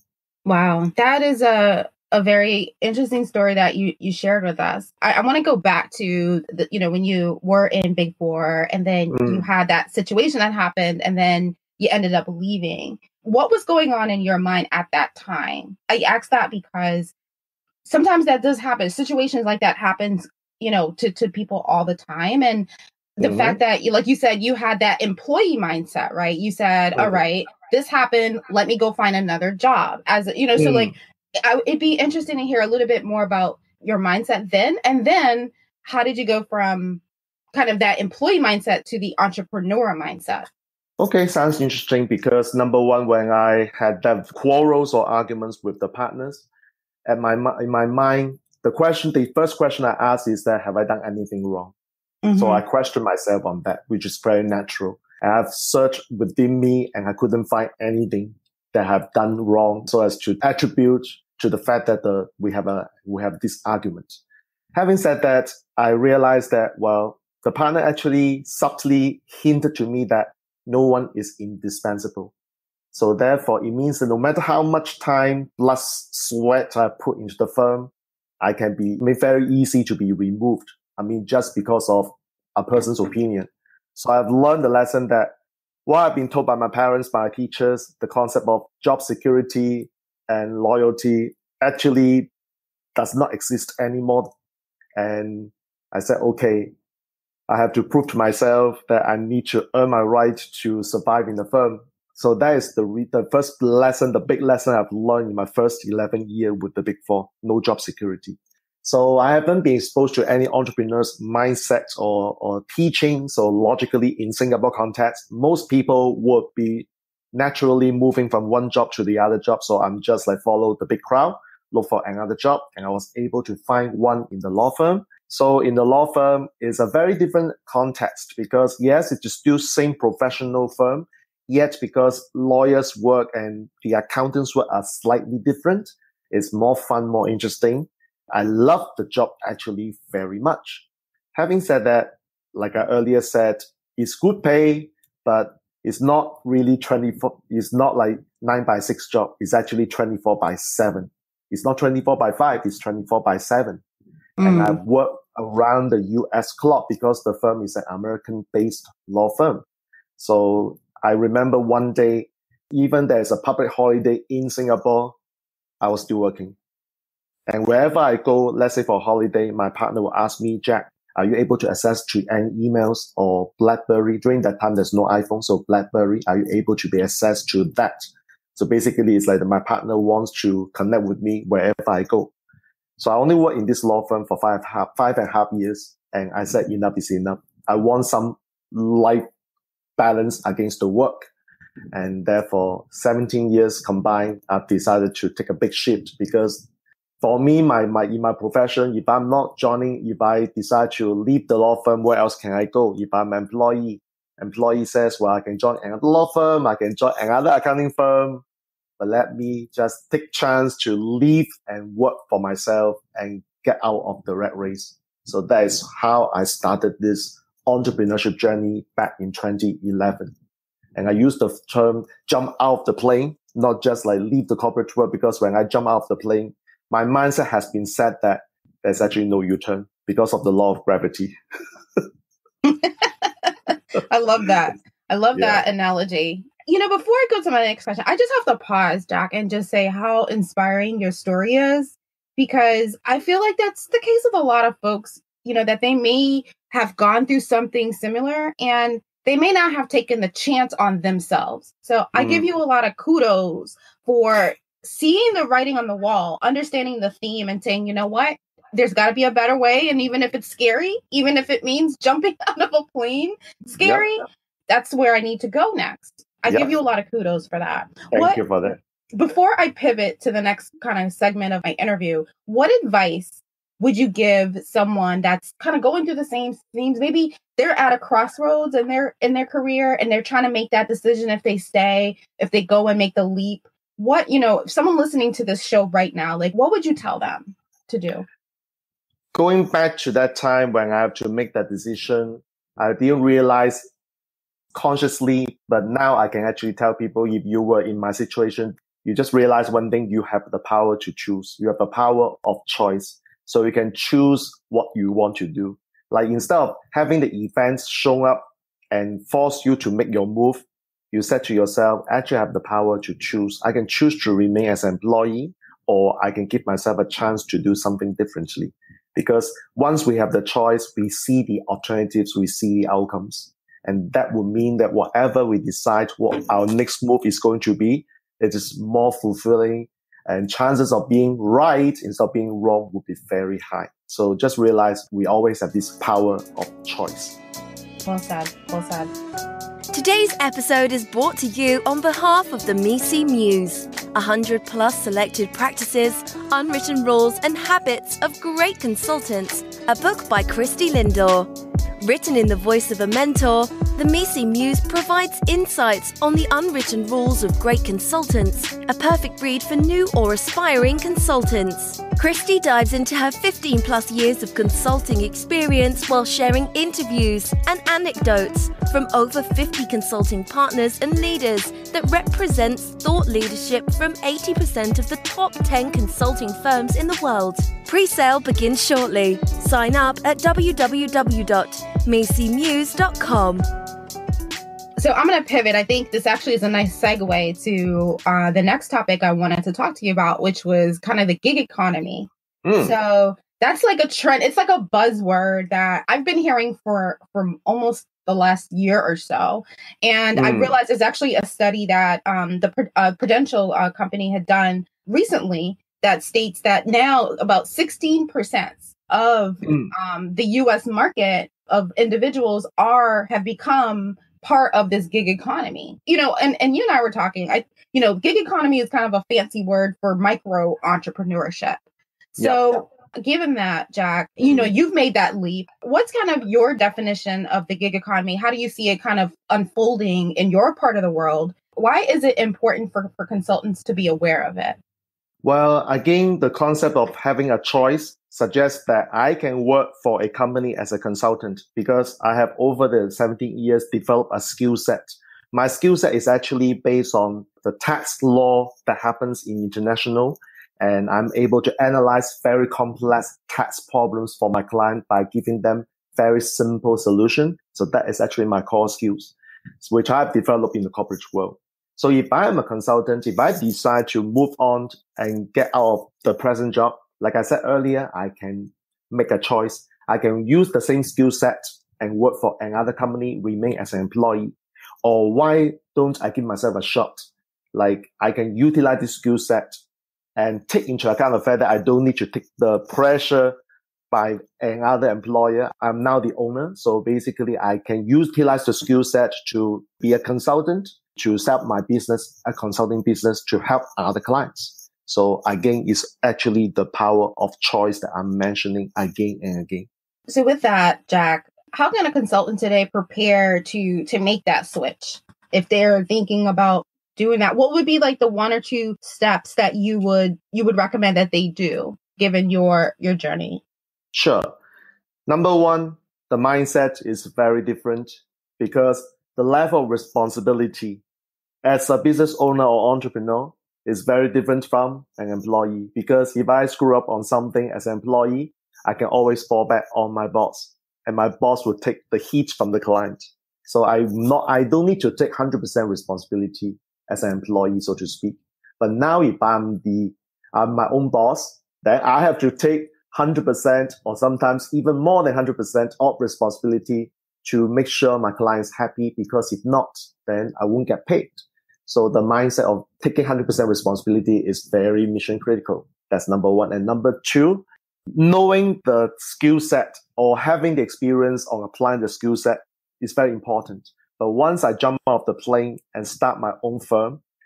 Wow. That is a, a very interesting story that you, you shared with us. I, I want to go back to the, you know, when you were in Big Four and then mm. you had that situation that happened and then you ended up leaving. What was going on in your mind at that time? I ask that because sometimes that does happen. Situations like that happens, you know, to, to people all the time. And the mm-hmm. fact that you like you said you had that employee mindset, right? You said, mm-hmm. all right, this happened, let me go find another job. As you know, mm. so like I, it'd be interesting to hear a little bit more about your mindset then and then how did you go from kind of that employee mindset to the entrepreneur mindset? Okay, sounds interesting because number one, when I had that quarrels or arguments with the partners, at my in my mind, the question, the first question I ask is that have I done anything wrong? Mm-hmm. So I question myself on that, which is very natural. I have searched within me and I couldn't find anything that I have done wrong so as to attribute to the fact that the, we have a, we have this argument. Having said that, I realized that, well, the partner actually subtly hinted to me that no one is indispensable. So therefore, it means that no matter how much time, blood, sweat I put into the firm, I can be very easy to be removed. I mean, just because of a person's opinion. So I've learned the lesson that what I've been told by my parents, my teachers, the concept of job security and loyalty actually does not exist anymore. And I said, okay, I have to prove to myself that I need to earn my right to survive in the firm. So that is the re- the first lesson, the big lesson I've learned in my first 11 year with the Big Four, no job security. So I haven't been exposed to any entrepreneurs mindset or, or teaching. So logically in Singapore context, most people would be naturally moving from one job to the other job. So I'm just like follow the big crowd, look for another job. And I was able to find one in the law firm. So in the law firm is a very different context because yes, it's still same professional firm, yet because lawyers work and the accountants work are slightly different, it's more fun, more interesting. I love the job actually very much. Having said that, like I earlier said, it's good pay, but it's not really 24. It's not like nine by six job. It's actually 24 by seven. It's not 24 by five. It's 24 by seven. Mm. And I work around the US clock because the firm is an American based law firm. So I remember one day, even there's a public holiday in Singapore, I was still working. And wherever I go, let's say for a holiday, my partner will ask me, Jack, are you able to access to any emails or BlackBerry? During that time, there's no iPhone, so BlackBerry, are you able to be accessed to that? So basically, it's like my partner wants to connect with me wherever I go. So I only worked in this law firm for five, five and a half years. And I said, enough is enough. I want some life balance against the work. And therefore, 17 years combined, I've decided to take a big shift because for me, my, my, in my profession, if I'm not joining, if I decide to leave the law firm, where else can I go? If I'm an employee, employee says, well, I can join another law firm, I can join another accounting firm, but let me just take chance to leave and work for myself and get out of the rat race. So that is how I started this entrepreneurship journey back in 2011. And I use the term jump out of the plane, not just like leave the corporate world, because when I jump out of the plane, my mindset has been set that there's actually no U-turn because of the law of gravity. I love that. I love yeah. that analogy. You know, before I go to my next question, I just have to pause, Jack, and just say how inspiring your story is because I feel like that's the case with a lot of folks, you know, that they may have gone through something similar and they may not have taken the chance on themselves. So mm. I give mm. you a lot of kudos for seeing the writing on the wall, understanding the theme, and saying, you know what? There's got to be a better way. And even if it's scary, even if it means jumping out of a plane, scary, yep. that's where I need to go next. I yep. give you a lot of kudos for that. Thank what, you for that. Before I pivot to the next kind of segment of my interview, what advice would you give someone that's kind of going through the same themes? Maybe they're at a crossroads in their in their career and they're trying to make that decision if they stay, if they go and make the leap what you know someone listening to this show right now like what would you tell them to do? Going back to that time when i have to make that decision i didn't realize consciously but now i can actually tell people if you were in my situation you just realize one thing you have the power to choose. You have the power of choice. So you can choose what you want to do. Like instead of having the events show up and force you to make your move you said to yourself, I actually have the power to choose. I can choose to remain as an employee or I can give myself a chance to do something differently. Because once we have the choice, we see the alternatives, we see the outcomes. And that would mean that whatever we decide what our next move is going to be, it is more fulfilling and chances of being right instead of being wrong would be very high. So just realize we always have this power of choice. Well said. Well said. Today's episode is brought to you on behalf of the MECE Muse, 100 plus selected practices, unwritten rules, and habits of great consultants, a book by Christy Lindor. Written in the voice of a mentor, the MECE Muse provides insights on the unwritten rules of great consultants, a perfect read for new or aspiring consultants. Christy dives into her 15 plus years of consulting experience while sharing interviews and anecdotes from over 50 consulting partners and leaders that represents thought leadership from 80% of the top 10 consulting firms in the world. Pre-sale begins shortly. Sign up at www.mecemuse.com. So I'm going to pivot. I think this actually is a nice segue to uh, the next topic I wanted to talk to you about, which was kind of the gig economy. Mm. So that's like a trend. It's like a buzzword that I've been hearing for for almost the last year or so, and mm. I realized there's actually a study that um, the uh, Prudential uh, company had done recently that states that now about 16 percent of mm. um, the U.S. market of individuals are have become part of this gig economy. You know, and, and you and I were talking, I you know, gig economy is kind of a fancy word for micro entrepreneurship. So yeah. given that, Jack, you know, mm-hmm. you've made that leap. What's kind of your definition of the gig economy? How do you see it kind of unfolding in your part of the world? Why is it important for, for consultants to be aware of it? Well, again, the concept of having a choice suggests that I can work for a company as a consultant because I have over the 17 years developed a skill set. My skill set is actually based on the tax law that happens in international and I'm able to analyze very complex tax problems for my client by giving them very simple solution. So that is actually my core skills, which I've developed in the corporate world. So if I am a consultant, if I decide to move on and get out of the present job, like I said earlier, I can make a choice. I can use the same skill set and work for another company, remain as an employee. Or why don't I give myself a shot? Like I can utilize this skill set and take into account the fact that I don't need to take the pressure by another employer. I'm now the owner. So basically I can utilize the skill set to be a consultant, to set up my business, a consulting business to help other clients. So again, it's actually the power of choice that I'm mentioning again and again. So with that, Jack, how can a consultant today prepare to to make that switch? If they're thinking about doing that, what would be like the one or two steps that you would you would recommend that they do given your your journey? Sure. Number one, the mindset is very different because the level of responsibility as a business owner or entrepreneur is very different from an employee. Because if I screw up on something as an employee, I can always fall back on my boss and my boss will take the heat from the client. So I'm not, I don't need to take 100% responsibility as an employee, so to speak. But now if I'm the, I'm my own boss, then I have to take 100% or sometimes even more than 100% of responsibility to make sure my client is happy because if not, then I won't get paid. So the mindset of taking 100% responsibility is very mission critical. That's number one. And number two, knowing the skill set or having the experience of applying the skill set is very important. But once I jump off the plane and start my own firm,